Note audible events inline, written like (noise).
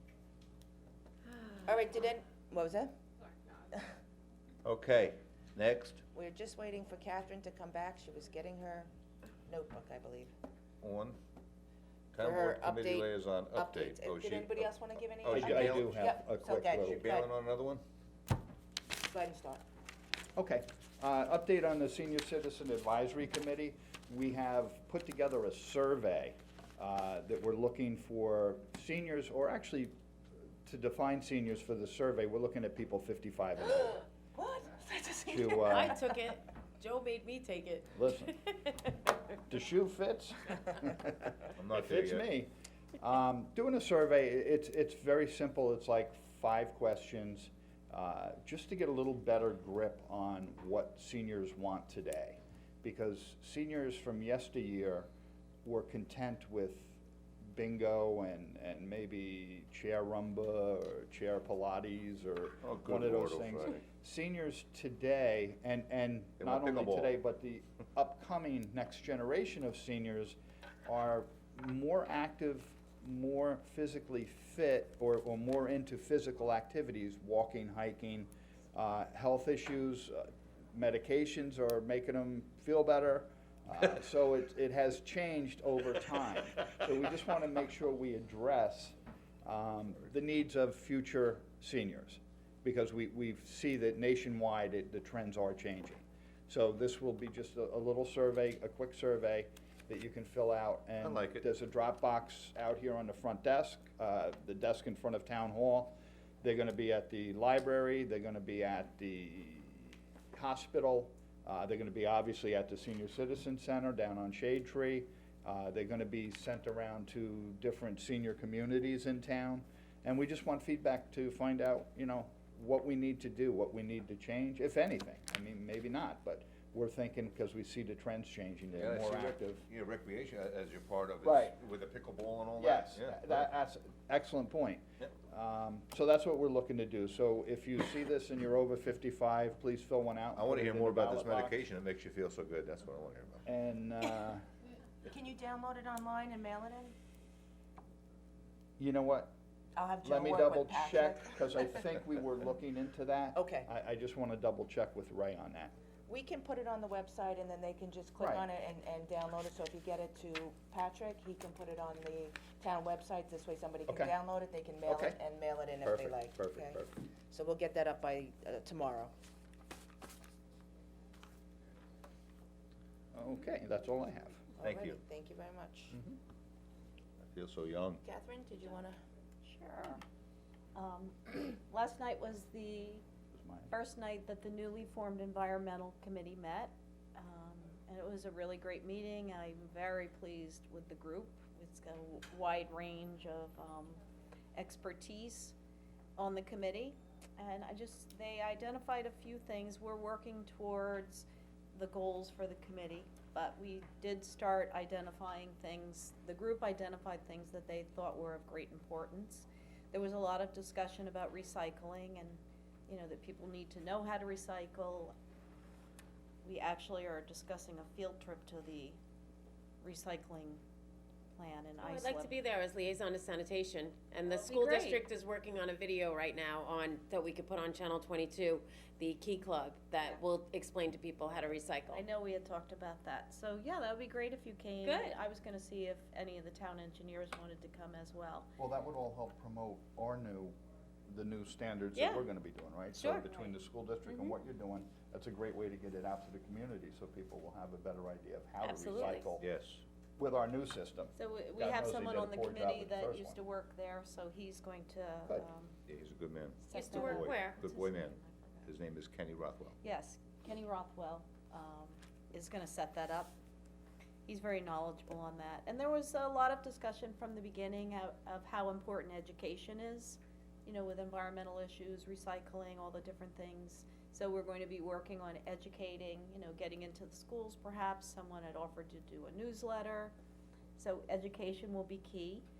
All right, did any, what was that? Okay, next, (laughs) We're just waiting for Catherine to come back, she was getting her notebook, I believe. on, For town her board committee update- liaison update. Updates, Oh, and did she- anybody else wanna give any? Oh, I she do- I bailed? do have Yep, a so quick go ahead, little. She bailing on another one? Go ahead and start. Okay, uh, update on the Senior Citizen Advisory Committee. We have put together a survey, uh, that we're looking for seniors, or actually, to define seniors for the survey, we're looking at people fifty-five (gasps) and older. What? (laughs) To, uh, I took it, Joe made me take it. (laughs) Listen. The shoe fits? I'm not there yet. It fits me. Um, doing a survey, i- it's, it's very simple, it's like five questions, uh, just to get a little better grip on what seniors want today. Because seniors from yesteryear were content with bingo and, and maybe chair rumba or chair Pilates or Oh, good one of those Lord, oh, things. Friday. Seniors today, and, and They not want only pickleball. today, but the upcoming next generation of seniors are more active, more physically fit, or, or more into physical activities, walking, hiking, uh, health issues, uh, medications are making them feel better. Uh, so it, it has changed over time. So we just want to make sure we address um, the needs of future seniors because we, we see that nationwide it, the trends are changing. So this will be just a, a little survey, a quick survey that you can fill out. I like it. And there's a Dropbox out here on the front desk, uh, the desk in front of Town Hall. They're gonna be at the library, they're gonna be at the hospital, uh, they're gonna be obviously at the Senior Citizen Center down on Shade Tree. Uh, they're gonna be sent around to different senior communities in town. And we just want feedback to find out, you know, what we need to do, what we need to change, if anything. I mean, maybe not, but we're thinking, because we see the trends changing, Yeah, I they're see more rec- active. Yeah, recreation a- as you're part of, is Right. with the pickleball and all that. Yes, Yeah, tha- right. that, that's, excellent point. Yep. Um, so that's what we're looking to do, so if you see this and you're over fifty-five, please fill one out. and I wanna put it hear in more the about this ballot box. medication, it makes you feel so good, that's what I wanna hear about. And, (laughs) uh, Can you download it online and mail it in? you know what, I'll have Joe let me work double with Patrick. check, cause (laughs) I think (laughs) we were looking into that. Okay. I, I just wanna double check with Ray on that. We can put it on the website and then they can just click Right. on it and, and download it, so if you get it to Patrick, he can put it on the town website, this way somebody can Okay. download it, they can mail it Okay. and mail it in if they Perfect, like, okay? perfect, perfect. So we'll get that up by, uh, tomorrow. Okay, that's all I have. Thank you. Alrighty, Thank you very much. Mm-hmm. I feel so young. Catherine, did you wanna? Sure. Um, Last night was the That's mine. first night that the newly formed environmental committee met. um, And it was a really great meeting. I'm very pleased with the group. It's got a w- wide range of um, expertise on the committee. And I just, they identified a few things. We're working towards the goals for the committee, but we did start identifying things. The group identified things that they thought were of great importance. There was a lot of discussion about recycling and, you know, that people need to know how to recycle. We actually are discussing a field trip to the recycling plan in Oh, I'd Islip. like to be there as liaison to sanitation, and the That would be school great. district is working on a video right now on, that we could put on Channel twenty-two, the Key Club, that Yeah. will explain to people how to recycle. I know we had talked about that, so yeah, that would be great if you came. Good. I was gonna see if any of the town engineers wanted to come as well. Well, that would all help promote our new, the new standards that Yeah. we're gonna be doing, right? Sure. Mm-hmm. So between the school district and what you're doing, that's a great way to get it out to the community, so people will have a better idea of how to Absolutely. recycle Yes, with our new system. So we- we God have knows they someone did a on the poor job committee with the that first used to one. work there, so he's going to, Good. um, yeah, he's a good man, Used set to that work up. boy. where? good What's boy his man. name? I forgot. His name is Kenny Rothwell. Yes, Kenny Rothwell, um, is gonna set that up. He's very knowledgeable on that. And there was a lot of discussion from the beginning of, of how important education is, you know, with environmental issues, recycling, all the different things. So we're going to be working on educating, you know, getting into the schools perhaps. Someone had offered to do a newsletter. So education will be key.